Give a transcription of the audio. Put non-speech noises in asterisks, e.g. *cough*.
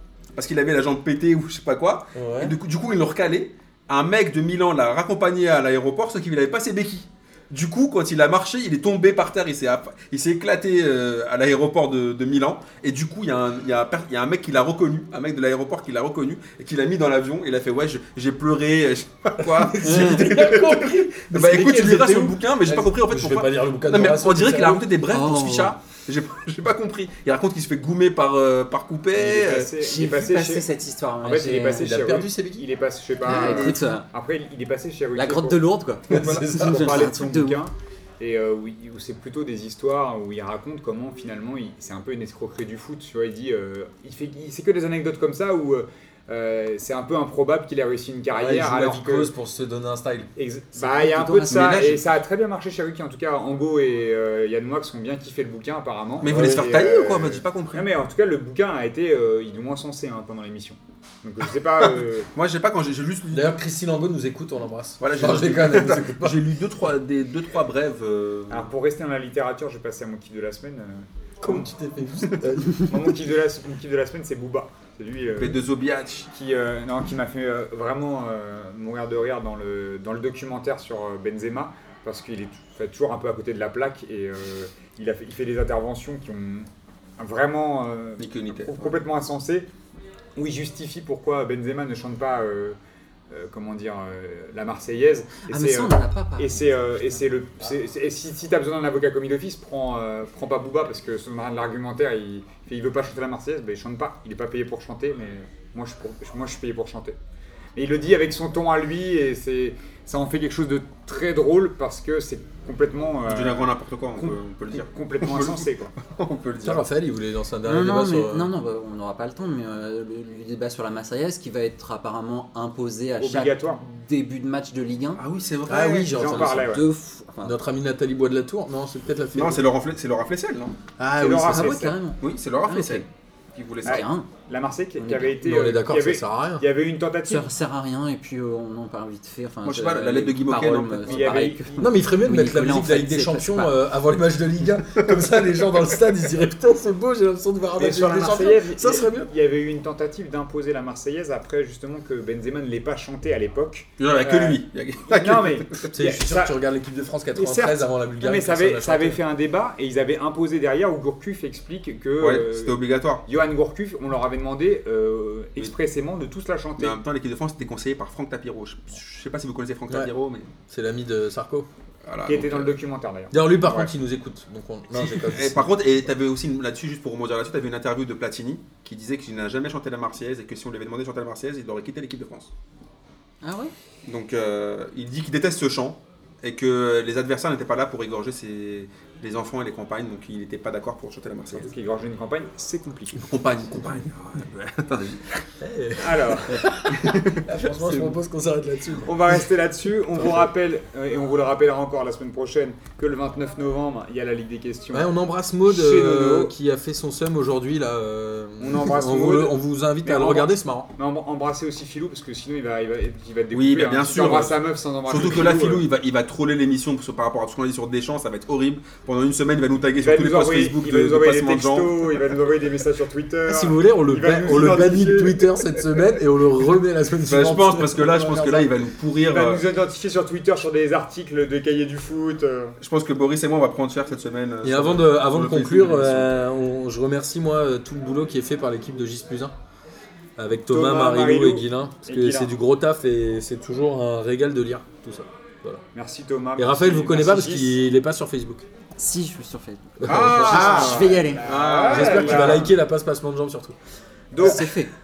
parce qu'il avait la jambe pétée ou je sais pas quoi. Et Ouais. du coup, du coup, ils l'ont recalé. Un mec de Milan l'a raccompagné à l'aéroport, sauf qu'il avait pas ses béquilles. Du coup, quand il a marché, il est tombé par terre, il s'est, app- il s'est éclaté euh, à l'aéroport de, de Milan. Et du coup, il y, a un- il y a un per- il y a un mec qui l'a reconnu, un mec de l'aéroport qui l'a reconnu et qui l'a mis dans l'avion. Et il a fait Ouais, je- j'ai pleuré, euh, je sais pas *laughs* quoi. J'ai rien compris. Mais bah c'est écoute, tu lesquels, liras c'était sur le où bouquin, mais j'ai pas compris en fait Je vais pourquoi. pas lire le bouquin de Non, mais Horace, on dirait c'est qu'il a sérieux. raconté des brefs pour Oh. ce ficha. J'ai j'ai pas compris. Il raconte qu'il se fait goumer par, euh, par coupé. Ah, Il est euh, passé, il J'ai est vu passé passer chez. cette histoire. En ouais, fait, il est j'ai- passé Il chez. a perdu Ruth. ses béquilles. Il est passé, je sais pas. Ah, euh, écoute, euh, Après, il est passé chez. la Ruquier grotte pour- de *laughs* Lourdes, quoi. Voilà, C'est on *laughs* ça. parlait Un de son truc de bouquin. Et euh, où, il- où c'est plutôt des histoires où il raconte comment finalement il- c'est un peu une escroquerie du foot. Tu vois, il dit, euh, il fait, il- c'est que des anecdotes comme ça où euh, c'est un peu improbable qu'il ait réussi une Ouais, il carrière. joue la alors vie que- cause pour se donner un style. Ex- C'est Bah, il y a un plutôt peu de raciste. ça, Mais là, j'ai- et ça a très bien marché chez Ruki. En tout cas, Ango et euh, Yann Moix ont bien kiffé le bouquin, apparemment. Mais il voulait se Et, faire tailler euh, ou quoi Moi, J'ai pas compris. Non, mais en tout cas, le bouquin a été, euh, il est moins sensé hein, pendant l'émission. Donc, je sais pas. euh, Moi, j'ai pas quand j'ai j'ai juste lu. D'ailleurs, Christine Lango nous écoute, on l'embrasse. Voilà, j'ai- Non, je déconne, elle nous écoute pas. J'ai lu deux trois des deux trois brèves. euh, Alors, pour rester dans la littérature, je vais passer à mon kiff de la semaine. euh. Comment tu t'es fait bousiller Moi, mon, kiff de la, mon kiff de la semaine, c'est Booba. C'est lui. euh, les deux Zobiach. qui, euh, non, qui m'a fait euh, vraiment euh, mourir de rire dans le, dans le documentaire sur euh, Benzema, parce qu'il est tou- fait toujours un peu à côté de la plaque et euh, il, a fait, il fait des interventions qui ont vraiment euh, Nick Unité. com- complètement insensées, où il justifie pourquoi Benzema ne chante pas, euh, euh, comment dire, euh, la Marseillaise. Et Ah, mais c'est, ça, euh, on en a pas parlé. et c'est euh, et c'est le c'est- c'est- et si, si t'as besoin d'un avocat commis d'office, prends euh, prends pas Booba parce que son marin de l'argumentaire il fait, il veut pas chanter la Marseillaise, ben il chante pas, il est pas payé pour chanter, mais moi je suis pour- moi je suis payé pour chanter. Et il le dit avec son ton à lui et c'est ça en fait quelque chose de très drôle parce que c'est complètement euh, Je dirais grand n'importe quoi, on peut, on peut le dire. complètement insensé quoi. On peut le Tiens, dire. Raphaël, il voulait lancer un dernier Non, débat non, mais- sur. euh, non, non, bah, on n'aura pas le temps, mais euh, le, le débat sur la Marseillaise qui va être apparemment imposé à chaque Obligatoire. début de match de Ligue 1. Ah oui, c'est vrai. Ah oui, j'ai J'en entendu ça. parlais ouais. Deux fois. enfin, Notre amie Nathalie Bois de la Tour Non, c'est peut-être la fille. Non, c'est Laurent Fle- c'est Laura Flessel, non Ah c'est oui, Laura. c'est ah c'est ouais, ça. carrément. Oui, c'est Laura Ah, Flessel ok. qui voulait Ouais. ça. Rien. La Marseillaise qui, On est qui avait été Non, on euh, est d'accord, qui ça avait, sert à rien. il y avait eu une tentative Ça sert à rien et puis euh, on en parle vite fait. Enfin, Moi, je sais euh, pas, la lettre de Guy Moquet, paroles non, il me- sont y avait pareilles que- Non, mais il ferait mieux de Oui, mettre la Nicolas, musique en de la fait, Ligue des c'est- Champions c'est pas- euh, avant les matchs de Ligue 1. Comme ça, les gens dans le stade, ils se diraient Putain, c'est beau, j'ai l'impression de voir un Mais match de sur la Ligue des Marseillaise, Champions. il- Ça serait mieux. il y avait eu une tentative d'imposer la Marseillaise après justement que Benzema ne l'ait pas chantée à l'époque. Genre, il y a que Euh, lui. Il y a- il y a que- *laughs* Non mais Tu sais, Je suis sûr ça- que tu regardes l'équipe de France Mais 93 certes, avant la Bulgarie. mais ça personne avait, n'a ça avait chanté. fait un débat et ils avaient imposé derrière où Gourcuff explique que Ouais, euh, c'était obligatoire. Johan Gourcuff, on leur avait demandé euh, expressément de tous la chanter. Mais en même temps, l'équipe de France était conseillée par Franck Tapiro. Je je sais pas si vous connaissez Franck Ouais. Tapiro, mais. C'est l'ami de Sarko. voilà, qui était donc, dans le euh, documentaire d'ailleurs. D'ailleurs, lui, par Ouais. contre, il nous écoute. Donc on- Non, j'ai Et par contre, et t'avais aussi une- là-dessus, juste pour rebondir là-dessus, t'avais une interview de Platini qui disait qu'il n'a jamais chanté la Marseillaise et que si on lui avait demandé de chanter la Marseillaise, il aurait quitté l'équipe de France. Ah ouais Donc euh, il dit qu'il déteste ce chant et que les adversaires n'étaient pas là pour égorger ses- les enfants et les compagnes, donc il n'était pas d'accord pour chanter la Surtout Marseillaise. qu'il gorgeait une campagne, c'est *laughs* compliqué. Compagne, compagne. Ah, ouais. Alors, Ah, Franchement, je propose qu'on s'arrête là-dessus. on va rester là-dessus. On vous rappelle, euh, et on vous le rappellera encore la semaine prochaine, que le 29 novembre, il y a la Ligue des questions. Ouais, on embrasse Maud Chez euh, Nono. qui a fait son seum aujourd'hui. là. euh, On embrasse on vous, Maud. on vous invite Mais à le on- regarder, c'est marrant. Mais embr- embrassez aussi Philou parce que sinon il va, il va, il va te découper. Oui, bah, bien Si sûr. t'embrasses sa meuf sans embrasser Surtout que là, euh, Philou, il va, il va troller l'émission parce que par rapport à tout ce qu'on a dit sur Deschamps, ça va être horrible. Pendant une semaine, il va nous taguer il sur va tous les nous posts envoyer, Facebook il de, va nous de envoyer des placement de gens. Ah, textos, il va nous envoyer des messages sur *laughs* Twitter. Si vous voulez, on le, Il va ba- nous on le bannit de identifier. Twitter cette semaine et on le remet la semaine Bah, suivante. je pense parce que là, je pense que là, il va nous pourrir. Il va euh, nous identifier sur Twitter sur des articles de cahiers du foot. euh. Je pense que Boris et moi, on va prendre cher cette semaine. euh, Et sur- avant de, avant sur de le Facebook conclure, l'émission. euh, on- je remercie moi euh, tout le boulot qui est fait par l'équipe de Gis plus 1 avec Thomas, Thomas, Marilou, Marilou et Guilin parce et que Guilin. c'est du gros taf et c'est toujours un régal de lire tout ça. Merci Thomas. Et Ah, merci- Raphaël vous connaît merci pas parce Gis. qu'il est pas sur Facebook. Si, je suis sur Facebook. Ah, je vais y aller. Ah, Ah, *laughs* J'espère qu'il va là. liker la passe passement de jambes surtout. Donc, C'est fait.